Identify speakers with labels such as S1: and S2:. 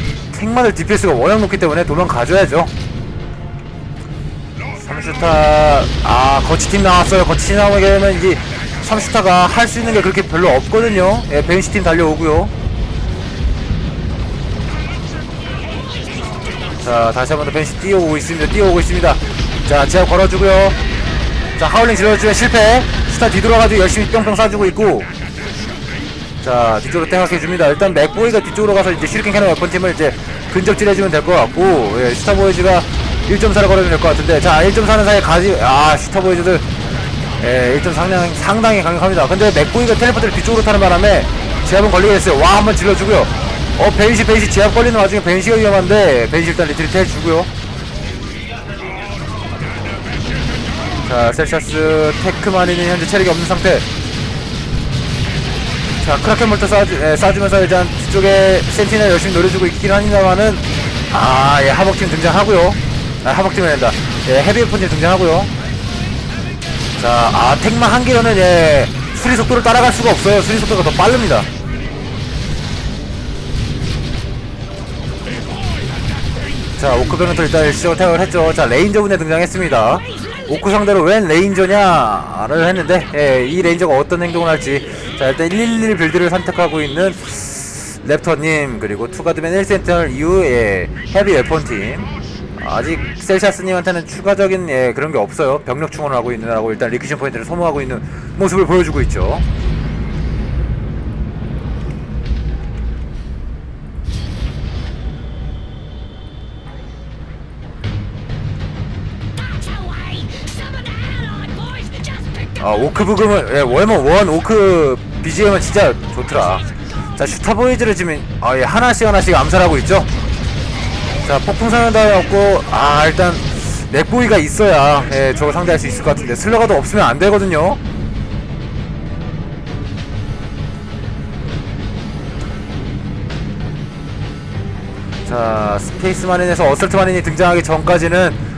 S1: 택마들 DPS가 워낙 높기 때문에 도망가줘야죠. 3슈타 아 거치팀 나왔어요. 거치팀 나오게 되면 이제 3슈타가 할 수 있는 게 그렇게 별로 없거든요. 예 벤시 팀 달려오고요. 자 다시 한 번 더 벤시 뛰어오고 있습니다. 뛰어오고 있습니다. 자 제압 걸어주고요. 자 하울링 질러주면 실패. 스타 뒤돌아가지고 열심히 뿅뿅 쏴주고 있고. 자 뒤쪽으로 땡각해줍니다. 일단 맥보이가 뒤쪽으로 가서 이제 슈리켄 캐논 웨펀팀을 이제 근접질해주면 될 것 같고 예, 슈타보이즈가 1.4를 걸어주면 될 것 같은데 자 1.4는 사이에 가지 아 슈타보이즈들 예, 1점 상당, 상당히 강력합니다. 근데 맥보이가 텔레포트를 뒤쪽으로 타는 바람에 제압은 걸리게 됐어요. 와 한번 질러주고요. 어 벤시 벤시 제압 걸리는 와중에 벤시가 위험한데 벤시 일단 리트리트 해주고요. 자, 셀시아스 테크마리는 현재 체력이 없는 상태. 자, 크라켄 몰터 쏴주, 예, 쏴주면서 일단 뒤쪽에 센티넬 열심히 노려주고 있긴 합니다만은, 아, 예, 하복팀 등장하고요. 아, 하복팀이 된다. 예, 헤비웨폰팀 등장하고요 자, 아, 택마 한 개로는, 예, 수리 속도를 따라갈 수가 없어요. 수리 속도가 더 빠릅니다. 자, 오크 변호터 일단 일시적으로 태양을 했죠. 자, 레인저 분에 등장했습니다. 오크 상대로 웬 레인저냐를 했는데, 예, 이 레인저가 어떤 행동을 할지. 자, 일단 111 빌드를 선택하고 있는 랩터님, 그리고 투가드맨 1센터 이후에 헤비 웨폰팀. 아직 셀샤스님한테는 추가적인 예, 그런 게 없어요. 병력 충원을 하고 있느라고 일단 리퀴션 포인트를 소모하고 있는 모습을 보여주고 있죠. 아 오크 부금은 예, 월먼 원 오크 BGM은 진짜 좋더라. 자 슈타보이즈를 지금 아, 예, 하나씩 하나씩 암살하고 있죠. 자 폭풍 사냥단이 없고 아 일단 넥보이가 있어야 예, 저거 상대할 수 있을 것 같은데 슬러가도 없으면 안 되거든요. 자 스페이스 마린에서 어설트 마린이 등장하기 전까지는